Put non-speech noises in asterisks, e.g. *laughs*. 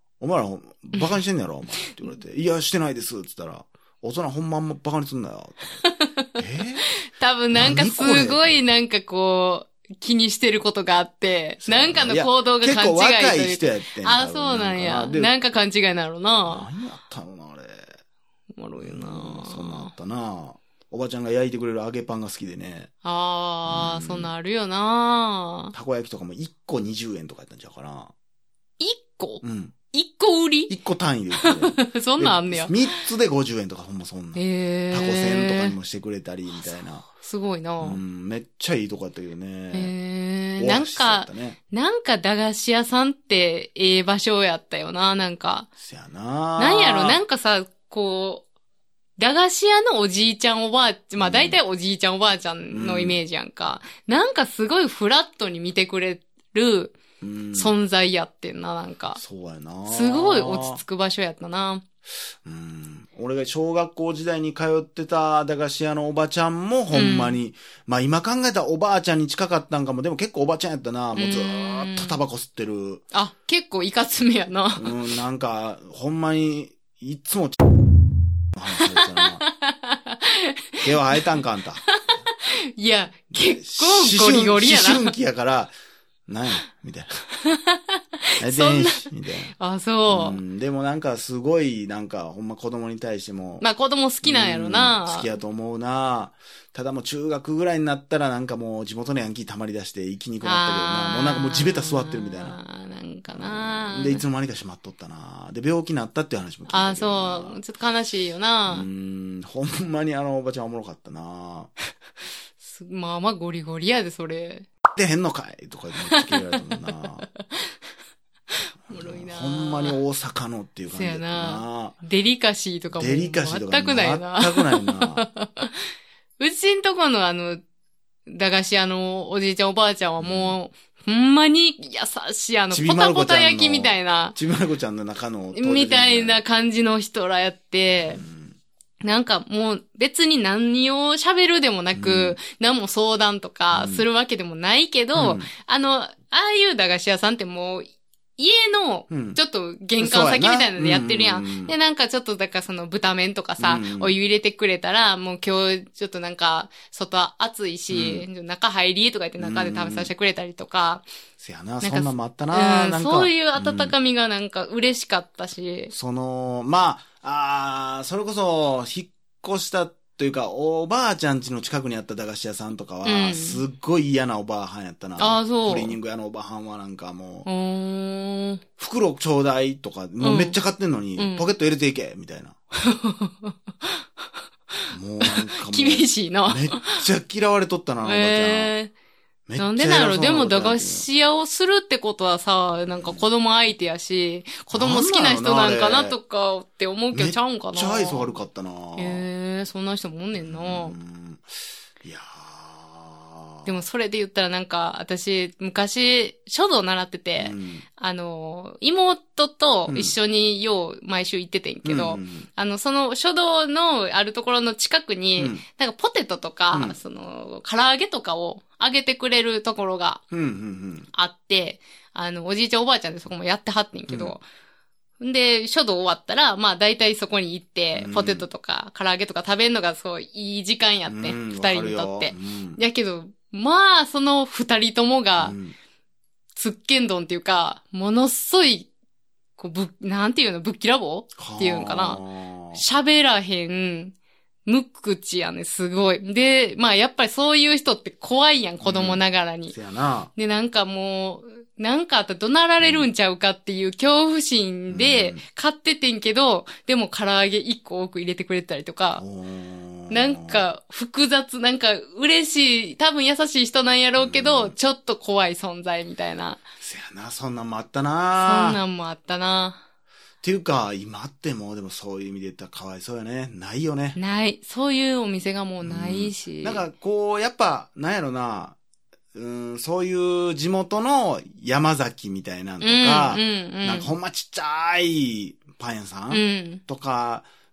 お前ら、バカにしてんねやろ、お前。って言われて、いや、してないです、って言ったら、大人ほんまあんま *laughs* バカにすんなよ。ってえ多分なんかすごいなんかこう、気にしてることがあって、そうなやんなかの行動が結勘違構いという若いか人やってんあ、そうなんや。でなんか勘違いなのな。何やったのな、あれ。おもろいよう。なんそんなんあったな。おばちゃんが焼いてくれる揚げパンが好きでね、あうー、んそんなんあるよな。たこ焼きとかも1個20円とかやったんちゃうかな。一個うん。一個売り1個単位で売って *laughs* て。そんなんあんねや。 3つで50円とかほんまそんなん。えー。タコせんとかにもしてくれたり、みたいな。すごいな。うん、めっちゃいいとこやったけどね。えー、オなアんシスやっかた、ね。なんか駄菓子屋さんってええ場所やったよな、なんか。せやななんやろ、なんんかさ、こう、駄菓子屋のおじいちゃんおばあちゃん、まうあん大体おじいちゃんおばあちゃんのイメージやんか。なんかすごいフラットに見てくれるうん、存在やってんな、なんか。そうやなすごい落ち着く場所やったな。うん。俺が小学校時代に通ってた駄菓子屋のおばちゃんもほんまに、まあ今考えたらおばあちゃんに近かったんかも、でも結構おばちゃんやったな。もうずーっとタバコ吸ってる。あ、結構いかつめやな。うん、なんか、ほんまに、い *laughs* つも、の話してたな。手は生えたんかあんた。いや、結構ゴリゴリや思春思な。春期やから、なんや、みたい *laughs* な。え、そんな電子、みたいあ、な。そうう。ん、でもなんかすごい、なんかほんま子供に対しても。まあ子供好きなんやろな。うん好きやと思うな。ただもう中学ぐらいになったらなんかもう地元のヤンキー溜まり出して行きにくくなったけどな。もうなんかもう地べた座ってるみたいな。な。なんかな。で、いつの間にかしまっとったな。で、病気になったっていう話も聞いたあ、けどな。そう。ちょっと悲しいよな。うん、ほんまにあのおばちゃんおもろかったな。すまあまあゴリゴリやで、それ。でへんのかいとかめっちゃ嫌いだもんな。おもろいなほんまに大阪のっていう感じだったな。デリカシーとかも。デリカシーとか全くないな。全くないな。うちんとこのあの、駄菓子屋のおじいちゃんおばあちゃんはもう、ほんまに優しい、あの、ちポびまタる子ポちゃんのタ焼きみたいな、ちびまる子ちゃんの中の。みたいな感じの人らやっうて、ん。なんかもう別に何を喋るでもなうくん、何も相談とかするわけでもないけど、うんあの、ああいう駄菓子屋さんってもう、家の、うんちょっと玄関先みたいなのでやってるやん。そうやなうんうんうんで、なんかちょっと、だからその豚麺とかさ、うんうんお湯入れてくれたら、もう今日ちょっとなんか、外暑いし、中入りとか言って中で食べさせてくれたりとか、せやな、かそんなんもあったうな。んなんかそういう温かみがなんか嬉しかったし、その、まあ、あーそれこそ、引っ越したというか、おばあちゃん家の近くにあった駄菓子屋さんとかは、うんすっごい嫌なおばあはんやったな。あーそうクリーニング屋のおばあはんはなんかもうう、ーん。袋ちょうだいとか、もうめっちゃ買ってんのに、うんポケット入れていけみた *laughs* いな。もうなんかもう、厳しいな。めっちゃ嫌われとったな、あのおばちゃん。えめー、っちゃなんでなんやろでも駄だ菓が子屋をするってことはさ、なんか子供相手やし、子供好きな人なんかなとかって思うけどちゃうんかな。めっちゃ愛想悪かったな。へえー、そんな人もおんねんな。うんいやーでもそれで言ったらなんか、私、昔、書道習ってて、うんあの、妹と一緒によう毎週行っててんけど、うんうんあの、その書道のあるところの近くに、うんなんかポテトとか、うんその、唐揚げとかをあげてくれるところがうんうんあって、あの、おじいちゃんおばあちゃんでそこもやってはってんけど、ん、で、書道終わったら、まあ大体そこに行ってうん、ポテトとか唐揚げとか食べるのがそういい時間やってん、二、うん人にとって。。わやけど、まあ、その二人ともかがるよう、んつっけんどんっていうか、ものすごい、こう、ぶ、なんていうの、ぶっきらぼうっていうんかな。はー喋らへん、無口やね、すごい。で、まあ、やっぱりそういう人って怖いやん、子供ながらに。せやな。で、なんかもう、なんかあったら怒鳴られるんちゃうかっていう恐怖心でうん買っててんけど、でも唐揚げ一個多く入れてくれたりとか、おーなん、か複雑、なんか嬉しい、多分優しい人なんやろうけど、うんちょっと怖い存在みたいな。せやな、そんなんもあったそんなな。んもあったな。っていうか、今ってもうでもそういう意味で言ったらかわいそうよね。ないよね。ない。そういうお店がもうないし。なんかこう、やっぱ、なんやろな。うん、そういう地元の山崎みたいなんうとん、かう、ん、うん。なんかほんまちっちゃいパン屋さうんん。とか、